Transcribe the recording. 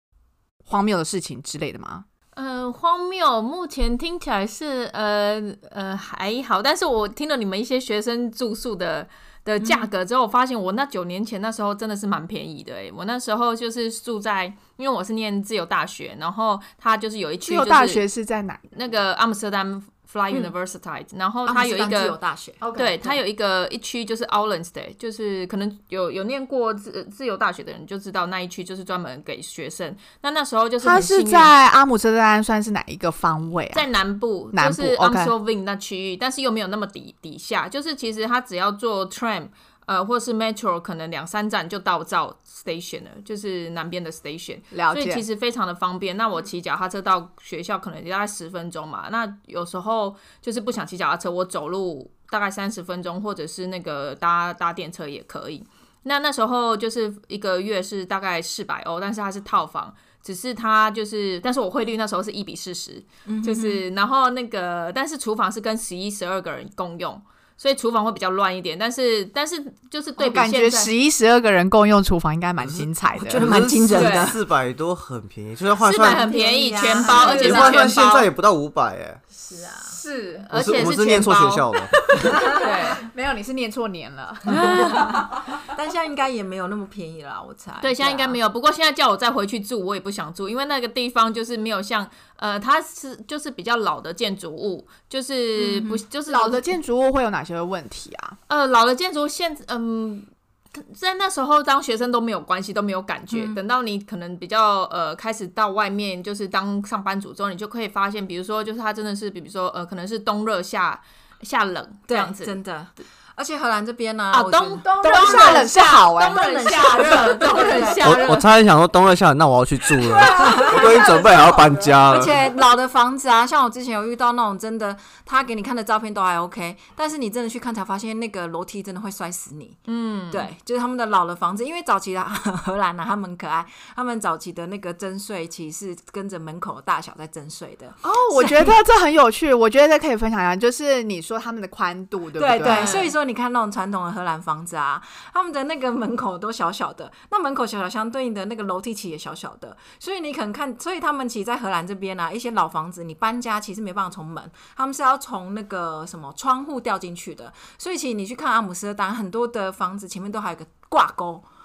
荒谬的事情之类的吗？呃，荒谬，目前听起来是呃呃还好，但是我听了你们一些学生住宿的呃的价格之后，我发现我那九年前那时候真的是蛮便宜的诶、我那时候就是住在，因为我是念自由大学，然后它就是有一区自就由大是学是在哪？那个阿姆斯特丹 Fly 嗯哦 University，、然后它有阿一姆斯特丹自由个。大学，对，它对有一个一区就是 Outlands Day，就是可能有有念过自自由大学的人就知道那一区就是专门给学生。那那时候就是它很幸是运在阿姆斯特丹算是哪一个方位啊？在南部，南就部是 a m ，OK s t e r d a m 那区域，但是又没有那么底底下，就是其实它只要坐 tram。呃，或是 Metro 可能两三站就到造 station 了，就是南边的 station。了所以解其。实非常的方便。那我骑脚踏车到学校可能大概十分钟嘛。那有时候就是不想骑脚踏车，我走路大概三十分钟，或者是那个搭搭电车也可以。那那时候就是一个月是大概四百欧，但是它是套房，只是它就是，但是我汇率那时候是一比四十、就是然后那个，但是厨房是跟十一十二个人共用，所以厨房会比较乱一点。但是但是就是对我比感觉现在，十一、十二个人共用厨房应该蛮精彩我觉的。得蛮惊人的四百多很便宜，就是换四百算很便宜，便宜啊全包，而且你是换算全现包在。也不到五百哎，是啊，是我呃 而是且我是是念错全学包校了，对。没有，你是念错年了。但现在应该也没有那么便宜啦，我猜。对，现在应该没有。有。不过现在叫我再回去住，我也不想住，因为那个地方就是没有像呃，它是就是比较老的建筑物，就是不、就是 老的建筑物会有哪些问题啊？呃老的建筑物现嗯。在那时候当学生都没有关系，都没有感觉。等到你可能比较呃开始到外面，就是当上班族之后，你就可以发现，比如说就是它真的是，比如说呃可能是冬热夏夏冷这对样子。真的。而且荷兰这边呢、啊，我觉得冬冬夏冷是好哎冬冷夏热，冬冷夏热我我。差点想说冬日下，那我要去住了，我都已经准备好要搬家 而了。且老的房子啊，像我之前有遇到那种真的，他给你看的照片都还 OK，但是你真的去看才发现，那个楼梯真的会摔死你。嗯，对，就是他们的老的房子，因为早期的荷兰啊，他们很可爱，他们早期的那个征税其实是跟着门口的大小在征税的。哦，我觉得这很有趣，我觉得可以分享一下，就是你说他们的宽度，对不对对？对，所以说你看那种传统的荷兰房子啊，他们的那个门口都小小的，那门口小小相对应的那个楼梯其实也小小的，所以你可能看，所以他们其实在荷兰这边啊，一些老房子你搬家其实没办法从门，他们是要从那个什么窗户掉进去的，所以其实你去看阿姆斯特丹很多的房子前面都还有个挂钩。